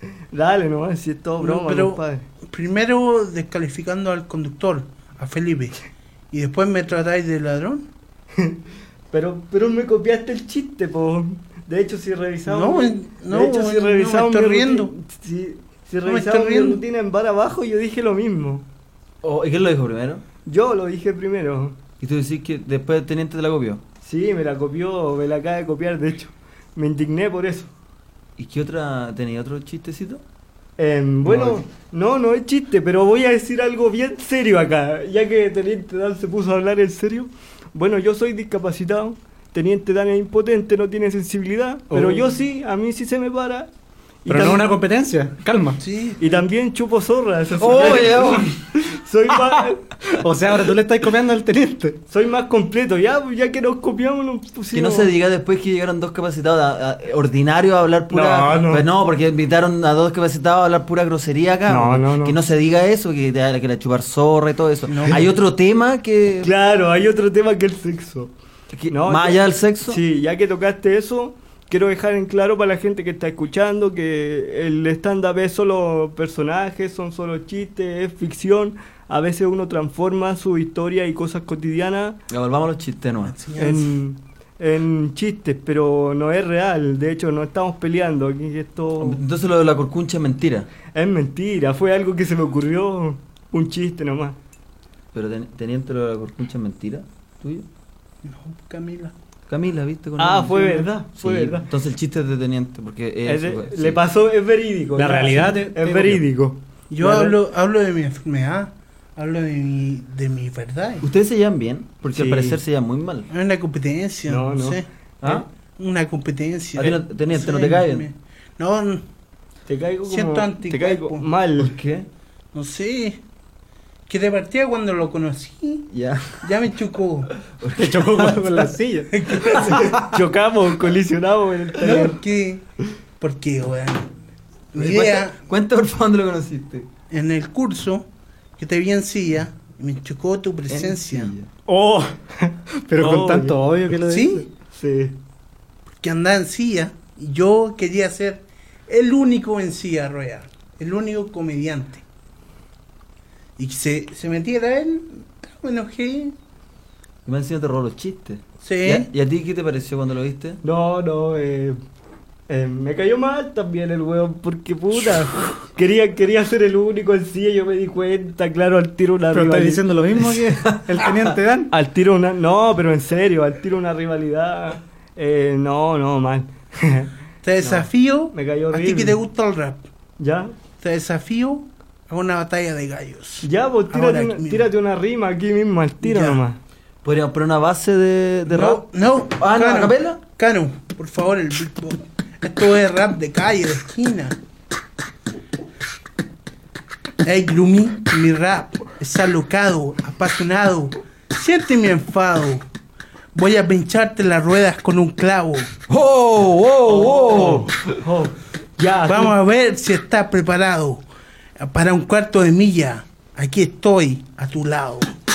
Dale, no, si es todo broma, pero compadre. primero descalificando al conductor a Felipe y después me tratáis de ladrón Pero, pero me copiaste el chiste, po. De hecho, si revisamos. No, mi- no, de hecho, si no me revisamos. estoy mi ruti- riendo. Si, si No me revisamos estoy mi riendo. rutina en bar abajo, yo dije lo mismo. Oh, ¿Y quién lo dijo primero? Yo lo dije primero. Y tú decís que después el teniente te la copió. Sí, me la copió, me la acaba de copiar, de hecho. Me indigné por eso. ¿Y qué otra? ¿Tenía otro chistecito? Em, bueno, no, no es chiste, pero voy a decir algo bien serio acá. Ya que Teniente Dan se puso a hablar en serio. Bueno, yo soy discapacitado. Teniente Dan es impotente, no tiene sensibilidad. Pero Oh. yo sí, a mí sí se me para. Y Pero no es tam- una competencia. Calma. Sí. Y también chupo zorra. eso sí. Oye, oh. soy, más, O sea, ahora tú le estás copiando al teniente. soy más completo. Ya, pues, ya que nos copiamos, pues, nos que no pusimos. se diga después que llegaron dos capacitados a- a- ordinarios a hablar pura. No, no. Pues no, porque invitaron a dos capacitados a hablar pura grosería acá. No, porque- no, no. Que no se diga eso, que, te- que la chupar zorra y todo eso. No. Hay otro tema que. Claro, hay otro tema que el sexo. No, más ya- allá del sexo. Sí, ya que tocaste eso, quiero dejar en claro para la gente que está escuchando que el stand-up es solo personajes, son solo chistes, es ficción. A veces uno transforma su historia y cosas cotidianas Ya volvamos a los chistes nuevos. en, en chistes, pero no es real. De hecho, no estamos peleando. Aquí esto... Entonces lo de la corcuncha es mentira. Es mentira, fue algo que se me ocurrió. Un chiste nomás. Pero ten- teniente lo de la corcuncha es mentira. ¿Tuyo? No, Camila. Camila, ¿viste? Con Ah, la- fue verdad, fue Sí, verdad. Entonces el chiste es de teniente, porque Es es, de- fue- le sí. pasó, es verídico. La ¿no? realidad es, te- te- verídico. Yo La re- hablo, hablo de mi enfermedad, hablo de mi, de mi verdad. ¿Ustedes se llevan bien? Porque al Sí. parecer se llevan muy mal. Es una competencia, No, no, no. sé. ¿Ah? Una competencia. ¿A ti no- teniente, no te Sí, caen? me- No, no, Te caigo como- siento te caigo mal. ¿Por qué? No sé. Que de partida cuando lo conocí, Ya. ya me chocó. Te chocó con, con la silla. Chocamos, colisionamos en el No, taller. ¿Por qué? Porque, weón. mi Cuenta- idea- Cuenta, por favor, dónde lo conociste. En el curso, que te vi en silla, me chocó tu presencia. Oh, pero con tanto obvio que lo ¿Sí? Sí. Porque andaba en silla y yo quería ser el único en silla de ruedas, el único comediante. Y que se, se metiera él, me enojé. Y me han enseñado te robó los chistes. Sí. ¿Y a, y a ti qué te pareció cuando lo viste? No, no, eh, eh, me cayó mal también el weón, porque puta, quería, quería ser el único en sí, y yo me di cuenta, claro, al tiro una Pero estás rivali- diciendo lo mismo que el teniente Dan. Al tiro una, no, pero en serio, al tiro una rivalidad, eh, no, no, mal. Te desafío, me cayó a ti que horrible. te gusta el rap, ¿Ya? te desafío a una batalla de gallos. Ya, pues tírate, Ahora, una, mira. tírate una rima aquí mismo, al tiro Ya. nomás. Podríamos poner una base de, de rap. No, no, Ah, ¿no? ¿A Cano, capela? Cano, por favor, el beatbox. Esto es rap de calle, de esquina. Hey, Gloomy, mi rap es alocado, apasionado. Siente mi enfado. Voy a pincharte las ruedas con un clavo. ¡Oh, oh, oh! ya, Vamos a ver si estás preparado para un cuarto de milla. Aquí estoy, a tu lado.